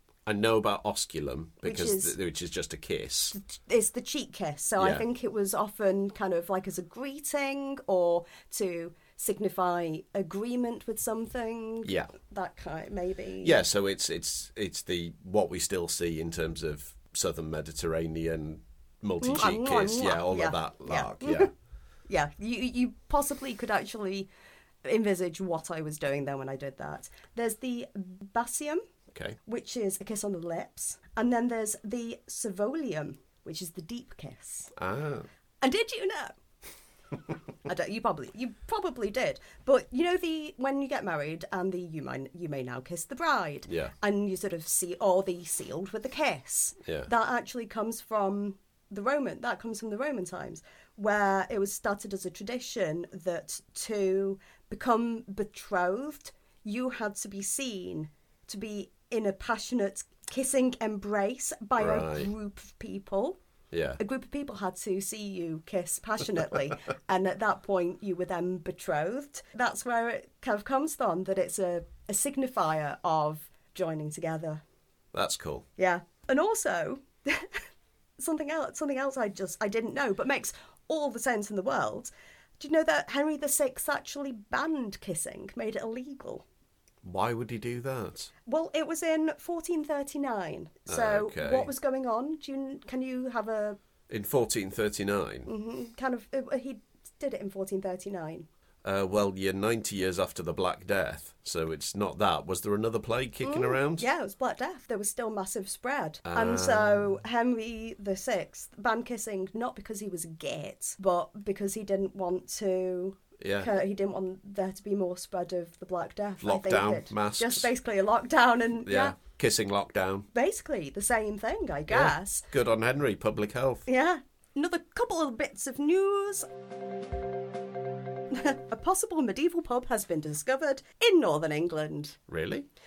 I know about osculum because is- th- which is just a kiss. it's the cheek kiss. So I Yeah. think it was often kind of like as a greeting or to signify agreement with something. Yeah. That kind, maybe. Yeah, so it's it's it's the what we still see in terms of southern Mediterranean multi cheek Mwah, mwah, kiss. Yeah, mwah. all Yeah, of that yeah. lark. Yeah. Yeah, you you possibly could actually envisage what I was doing then when I did that. There's the basium, Okay. which is a kiss on the lips, and then there's the savolium, which is the deep kiss. Ah. And did you know? I don't. You probably you probably did, but you know the when you get married and the you may you may now kiss the bride. Yeah. And you sort of see or the sealed with the kiss. Yeah. That actually comes from the Roman. That comes from the Roman times where it was started as a tradition that to become betrothed you had to be seen to be in a passionate kissing embrace by a Right. group of people Yeah. a group of people had to see you kiss passionately, and at that point, you were then betrothed. That's where it kind of comes from that it's a, a signifier of joining together. That's cool. Yeah, and also something else. Something else I just I didn't know, but makes all the sense in the world. Do you know that Henry VI actually banned kissing, made it illegal? Why would he do that? Well, it was in 1439. So, Okay. what was going on? Do you, can you have a In 1439. Mhm, kind of uh, he did it in 1439 Uh, well, you're 90 years after the Black Death, so it's not that. Was there another plague kicking around? Mm, yeah it was black death there was still massive spread and so Ah. henry the sixth banned kissing not because he was gay but because he didn't want to Yeah. ca- he didn't want there to be more spread of the black death I think Lockdown, it- masks. just basically a lockdown and yeah, Yeah. Kissing lockdown. basically the same thing i Yeah. guess Good on Henry, public health. Yeah. Another couple of bits of news. a possible medieval pub has been discovered in northern England. Really?